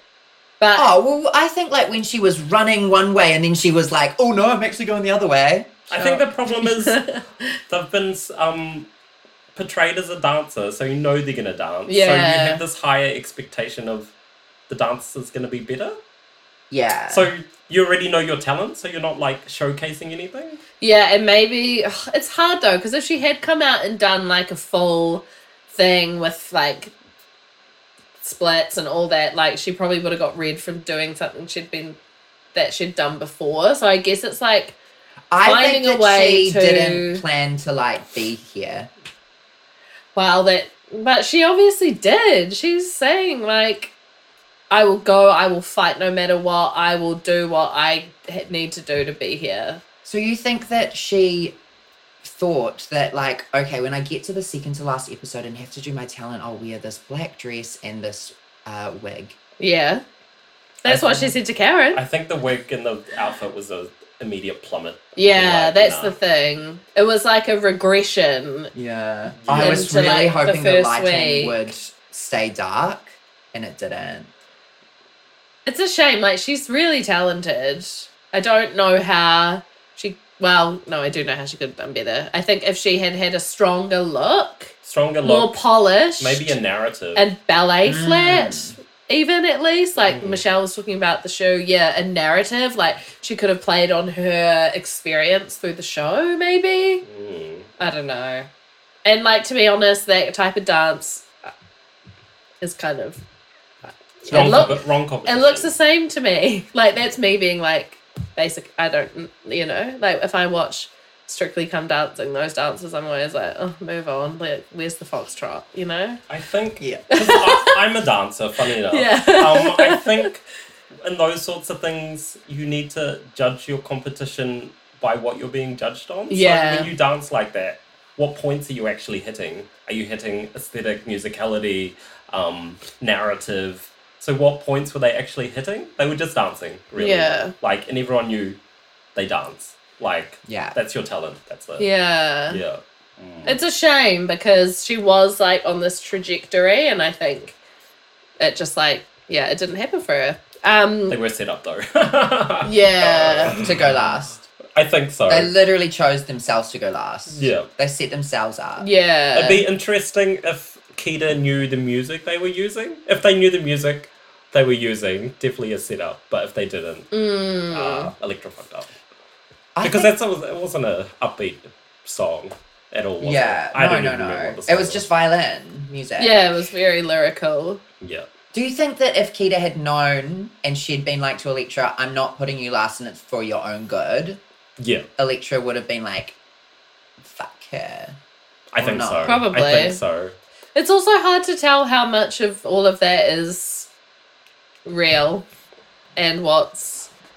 But Oh well, I think like when she was running one way and then she was like, "Oh no, I'm actually going the other way." I think the problem is Oh. they've been um, portrayed as a dancer, so you know they're gonna dance. So you Yeah. have this higher expectation of the dance is gonna be better. Yeah. So you already know your talent, so you're not like showcasing anything. yeah, and maybe ugh, it's hard though, because if she had come out and done like a full thing with like splits and all that, like she probably would have got red from doing something she'd been that she'd done before. So I guess it's like I finding think a that way she to- didn't plan to like be here. Wow, that but she obviously did. She's saying like I will go, I will fight no matter what, I will do what I ha- need to do to be here. So you think that she thought that like, okay, when I get to the second to last episode and have to do my talent, I'll wear this black dress and this uh, wig. Yeah. That's what she said to Karen. I think the wig and the outfit was a immediate plummet. yeah, like, that's nah. the thing. It was like a regression. Yeah. Yeah. I was Into, really like, the hoping the, first lighting wig. would stay dark and it didn't. It's a shame like she's really talented. I don't know how she well, no, I do know how she could have done better. I think if she had had a stronger look, Stronger more look, polished, maybe a narrative. and ballet Mm. flat even at least like Mm. michelle was talking about the show yeah a narrative like she could have played on her experience through the show maybe Mm. i don't know and like to be honest that type of dance uh, is kind of Wrong, it, look- compe- wrong it competition. looks the same to me like that's me being like basic i don't you know like if i watch strictly come dancing those dances i'm always like oh move on like where's the foxtrot you know I think Yeah. 'Cause I, I'm a dancer, funny enough. Yeah. um, I think in those sorts of things, you need to judge your competition by what you're being judged on. So Yeah. when you dance like that, what points are you actually hitting? Are you hitting aesthetic, musicality, um, narrative? So what points were they actually hitting? They were just dancing, really. Yeah. Like, and everyone knew they dance. Like, Yeah. that's your talent. That's it. Yeah. Yeah. It's a shame because she was like on this trajectory and I think it just like yeah, it didn't happen for her. Um They were set up though. yeah. to go last. I think so. They literally chose themselves to go last. Yeah. They set themselves up. Yeah. It'd be Um, interesting if Keita knew the music they were using. If they knew the music they were using, definitely a setup. But if they didn't, Mm. uh, Electro fucked up. Hmm. I Because think- that's it wasn't a upbeat song at all. Was yeah, it? I no, don't no, even remember no. what the It song was just violin music. yeah, it was very lyrical. yeah. Do you think that if Keita had known and she'd been like to Electra, I'm not putting you last and it's for your own good, Yeah, Electra would have been like, fuck her. I Or think not. so. Probably. I think so. It's also hard to tell how much of all of that is real and what's